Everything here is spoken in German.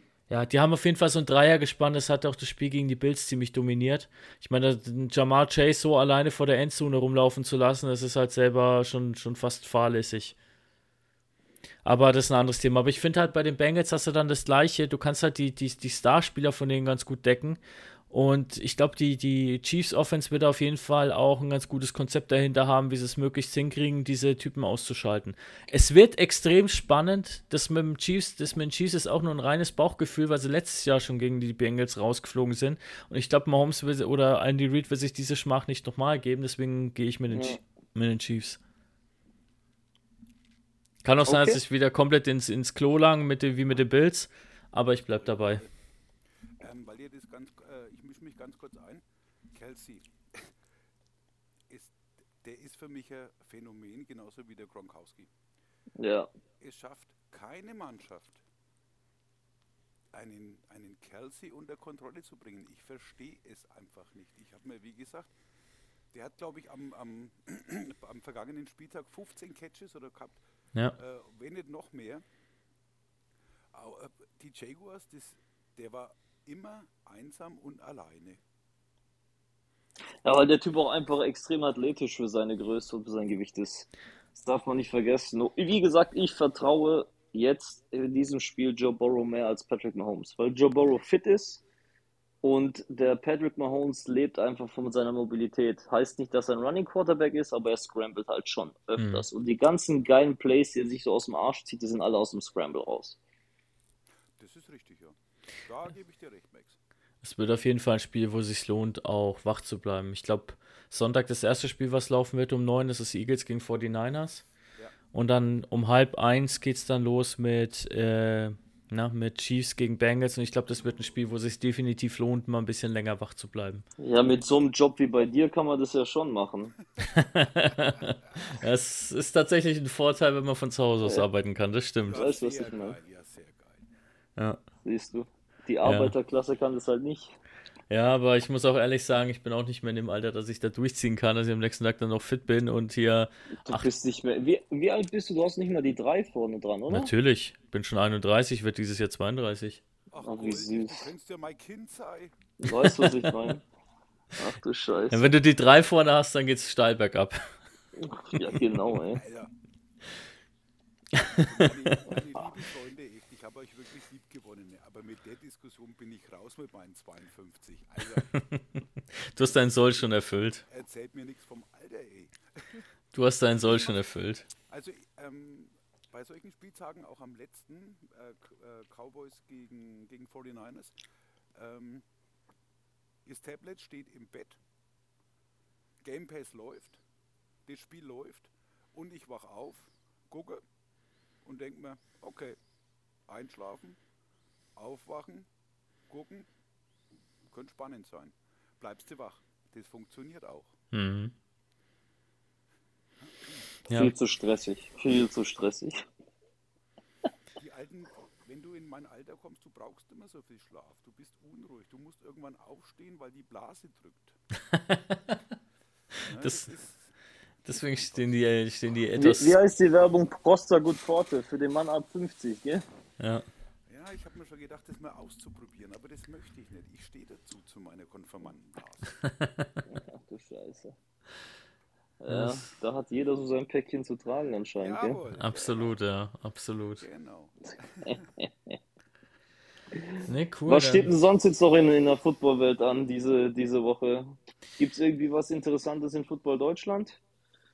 Ja, die haben auf jeden Fall so ein Dreier gespannt. Das hat auch das Spiel gegen die Bills ziemlich dominiert. Ich meine, Jamar Chase so alleine vor der Endzone rumlaufen zu lassen, das ist halt selber schon, schon fast fahrlässig. Aber das ist ein anderes Thema. Aber ich finde halt bei den Bengals hast du dann das Gleiche. Du kannst halt die, die, die Starspieler von denen ganz gut decken. Und ich glaube, die, die Chiefs Offense wird auf jeden Fall auch ein ganz gutes Konzept dahinter haben, wie sie es möglichst hinkriegen, diese Typen auszuschalten. Es wird extrem spannend. Das mit dem Chiefs, das mit den Chiefs ist auch nur ein reines Bauchgefühl, weil sie letztes Jahr schon gegen die Bengals rausgeflogen sind. Und ich glaube, Mahomes will, oder Andy Reid will sich diese Schmach nicht nochmal geben, deswegen gehe ich mit den, Ja. Mit den Chiefs. Kann auch sein, Okay. dass ich wieder komplett ins, ins Klo lang, mit den, wie mit den Bills, aber ich bleib dabei. Ähm, weil ihr das ganz, mich ganz kurz ein. Kelsey, ist, der ist für mich ein Phänomen, genauso wie der Gronkowski. Ja. Es schafft keine Mannschaft, einen, einen Kelsey unter Kontrolle zu bringen. Ich verstehe es einfach nicht. Ich habe mir, wie gesagt, der hat, glaube ich, am, am, am vergangenen Spieltag 15 Catches oder gehabt, Ja. äh, wenn nicht noch mehr. Äh, Die Jaguars, das, der war immer einsam und alleine. Ja, weil der Typ auch einfach extrem athletisch für seine Größe und für sein Gewicht ist. Das darf man nicht vergessen. Wie gesagt, ich vertraue jetzt in diesem Spiel Joe Burrow mehr als Patrick Mahomes, weil Joe Burrow fit ist und der Patrick Mahomes lebt einfach von seiner Mobilität. Heißt nicht, dass er ein Running Quarterback ist, aber er scrambled halt schon öfters. Und die ganzen geilen Plays, die er sich so aus dem Arsch zieht, die sind alle aus dem Scramble raus. Das ist richtig. Da gebe ich dir recht, Max. Es wird auf jeden Fall ein Spiel, wo es sich lohnt, auch wach zu bleiben. Ich glaube, Sonntag das erste Spiel, was laufen wird um 9, das ist Eagles gegen 49ers. Ja. Und dann um halb eins geht es dann los mit, äh, na, mit Chiefs gegen Bengals. Und ich glaube, das wird ein Spiel, wo es sich definitiv lohnt, mal ein bisschen länger wach zu bleiben. Ja, mit so einem Job wie bei dir kann man das ja schon machen. Es ist tatsächlich ein Vorteil, wenn man von zu Hause aus arbeiten kann, das stimmt. Weißt du, was ich meine? ja, sehr geil. Ja. Siehst du. Die Arbeiterklasse kann das halt nicht. Ja, aber ich muss auch ehrlich sagen, ich bin auch nicht mehr in dem Alter, dass ich da durchziehen kann, dass ich am nächsten Tag dann noch fit bin und hier. Du Ach. bist nicht mehr. Wie, wie alt bist du? Du hast nicht mal die drei vorne dran, oder? Natürlich, bin schon 31, wird dieses Jahr 32. Ach, Ach, wie süß. du könntest ja mein Kind sein. Weißt du, was ich meine? Ach du Ja, Scheiße. wenn du die drei vorne hast, dann geht's steil bergab. Ja, genau, ey. Alter. Meine, meine lieben Freunde, habe euch wirklich lieb gewonnen. Aber mit der Diskussion bin ich raus mit meinen 52. Alter, Du hast deinen Soll schon erfüllt. erzählt mir nichts vom Alter, ey. Du hast deinen Soll schon erfüllt. Also ähm, bei solchen Spieltagen, auch am letzten, äh, äh, Cowboys gegen, gegen 49ers, ähm, das Tablet steht im Bett, Game Pass läuft, das Spiel läuft und ich wach auf, gucke und denke mir, okay, einschlafen, aufwachen, gucken, könnte spannend sein. Bleibst du wach. Das funktioniert auch. Mhm. Ja. Viel zu stressig. Viel zu stressig. Die alten, wenn du in mein Alter kommst, du brauchst immer so viel Schlaf. Du bist unruhig. Du musst irgendwann aufstehen, weil die Blase drückt. Ne, Das- ist, Deswegen stehen die, stehen die Wie, etwas. wie heißt die Werbung? Costa Good Forte für den Mann ab 50, gell? Ja. ja, ich habe mir schon gedacht, das mal auszuprobieren, aber das möchte ich nicht. Ich stehe dazu zu meiner Konfirmandenblase. Ach du Scheiße. Ja, da hat jeder so sein Päckchen zu tragen anscheinend, gell? Jawohl. Absolut, ja, absolut. Genau. Ne, cool. Was steht denn sonst jetzt noch in, in der Footballwelt an diese, diese Woche? Gibt es irgendwie was Interessantes in Football Deutschland?